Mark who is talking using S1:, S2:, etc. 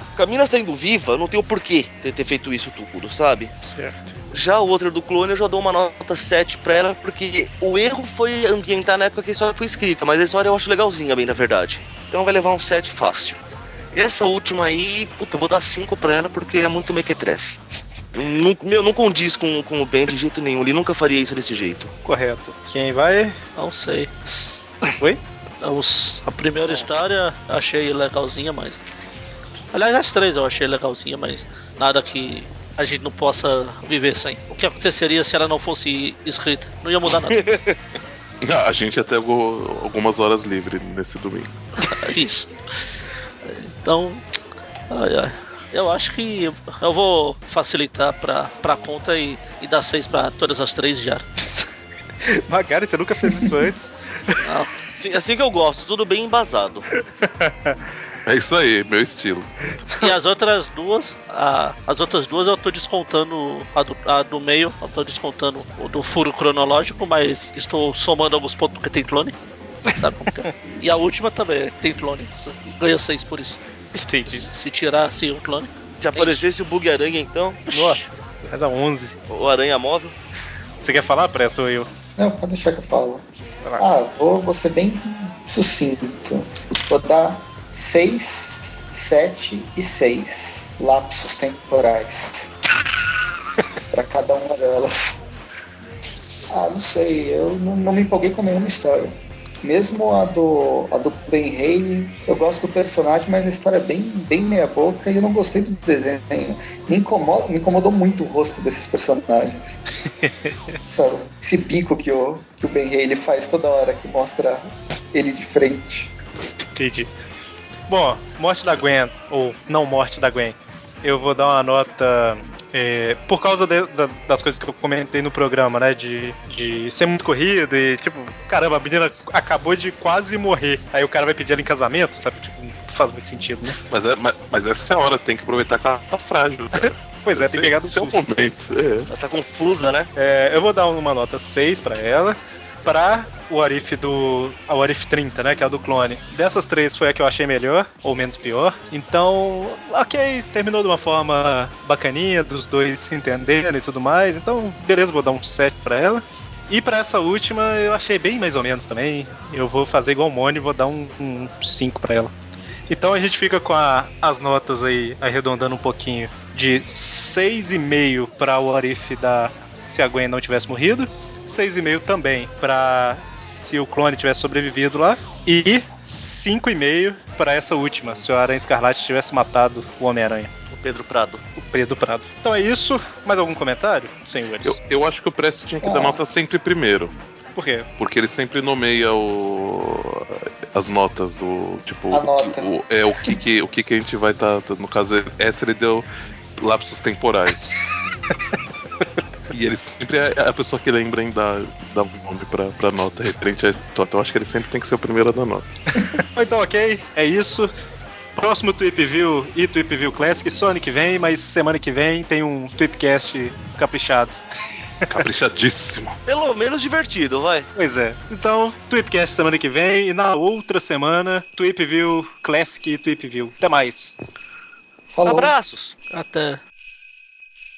S1: com a mina saindo viva, não tenho porquê ter, ter feito isso tudo, sabe?
S2: Certo.
S1: Já o outro do clone, eu já dou uma nota 7 pra ela, porque o erro foi ambientar na época que a história foi escrita, mas a história eu acho legalzinha, bem na verdade. Então vai levar um 7 fácil. Essa última aí, puta, eu vou dar 5 pra ela, porque é muito mequetrefe. Não, meu, não condiz com, com o Ben de jeito nenhum, ele nunca faria isso desse jeito.
S2: Correto. Quem vai?
S3: Não sei.
S2: Oi?
S3: Os- a primeira história eu achei legalzinha, mas. Aliás, as três eu achei legalzinha, mas nada que a gente não possa viver sem. O que aconteceria se ela não fosse escrita? Não ia mudar nada.
S4: Ah, a gente ia ter algu- algumas horas livres nesse domingo.
S3: É Isso. Então, ai, ai. eu acho que eu vou facilitar pra, pra conta e, e dar seis pra todas as três já.
S2: Magari, você nunca fez isso antes.
S1: Assim, assim que eu gosto, tudo bem embasado.
S4: É isso aí, meu estilo.
S3: E as outras duas, a- as outras duas eu tô descontando a do, a do meio, eu tô descontando o do furo cronológico, mas estou somando alguns pontos porque tem clone. Sabe como que é? E a última também tem clone. Ganha seis por isso.
S2: Entendi.
S3: Se tirar sim um clone.
S1: Se aparecesse o Bug Aranha então,
S2: Nossa, faz a 11.
S1: o Aranha Móvel,
S2: Você quer falar, Presta, ou eu?
S5: Não, pode deixar que eu falo.
S2: Vai lá.
S5: Ah, vou, vou ser bem sucinto. Vou dar 6, 7 e 6 lapsos temporais para cada uma delas. Ah, não sei, eu não, não me empolguei com nenhuma história. Mesmo a do, a do Ben Haley, eu gosto do personagem, mas a história é bem, bem meia boca e eu não gostei do desenho. Me, incomoda, me incomodou muito o rosto desses personagens essa- esse bico que o, que o Ben Haley faz toda hora que mostra ele de frente.
S2: Entendi. Bom, morte da Gwen, ou não morte da Gwen, eu vou dar uma nota. é, por causa de- da- das coisas que eu comentei no programa, né? De, de ser muito corrido e, tipo, caramba, a menina acabou de quase morrer. Aí o cara vai pedir ela em casamento, sabe? Tipo, não faz muito sentido, né?
S4: Mas, é, mas, mas essa é a hora, tem que aproveitar que ela tá frágil. Cara.
S2: Pois é, tem
S4: Esse-
S2: pegado o
S4: esse é o
S2: susto.
S4: momento. É.
S1: ela tá confusa, né?
S2: É, eu vou dar uma nota 6 pra ela. Pra o Arif do. A Arif 30, né? Que é a do clone. Dessas três foi a que eu achei melhor, ou menos pior. Então, ok, terminou de uma forma bacaninha, dos dois se entendendo e tudo mais. Então, beleza, vou dar um 7 pra ela. E pra essa última, eu achei bem mais ou menos também. Eu vou fazer igual o Mone e vou dar um, um 5 pra ela. Então a gente fica com a- as notas aí, arredondando um pouquinho, de 6,5 pra o Arif da se a Gwen não tivesse morrido. 6,5 também pra se o clone tivesse sobrevivido lá. E 5,5 pra essa última, se o Aranha Escarlate tivesse matado o Homem-Aranha,
S1: O Pedro Prado.
S2: o Pedro Prado. Então é isso. Mais algum comentário, senhores?
S4: Eu, eu acho que o Prest tinha que
S2: É.
S4: dar nota sempre primeiro.
S2: Por quê?
S4: Porque ele sempre nomeia o... as notas do. Tipo,
S5: A
S4: o,
S5: nota.
S4: Que, o- é, o, que, que, o que, que a gente vai estar. no caso, essa ele deu lapsos temporais. e ele sempre é a pessoa que lembra em dar, dar um nome pra, pra nota referente à história. Então eu acho que ele sempre tem que ser o primeiro da nota.
S2: Então, ok, é isso. Próximo Tweep View e Tweep View Classic só ano que vem, mas semana que vem tem um Tweepcast caprichado.
S4: Caprichadíssimo.
S1: Pelo menos divertido, vai.
S2: Pois é. Então, Tweepcast semana que vem e na outra semana, Tweep View Classic e Tweep View. Até mais.
S5: Falou.
S1: Abraços.
S3: Até.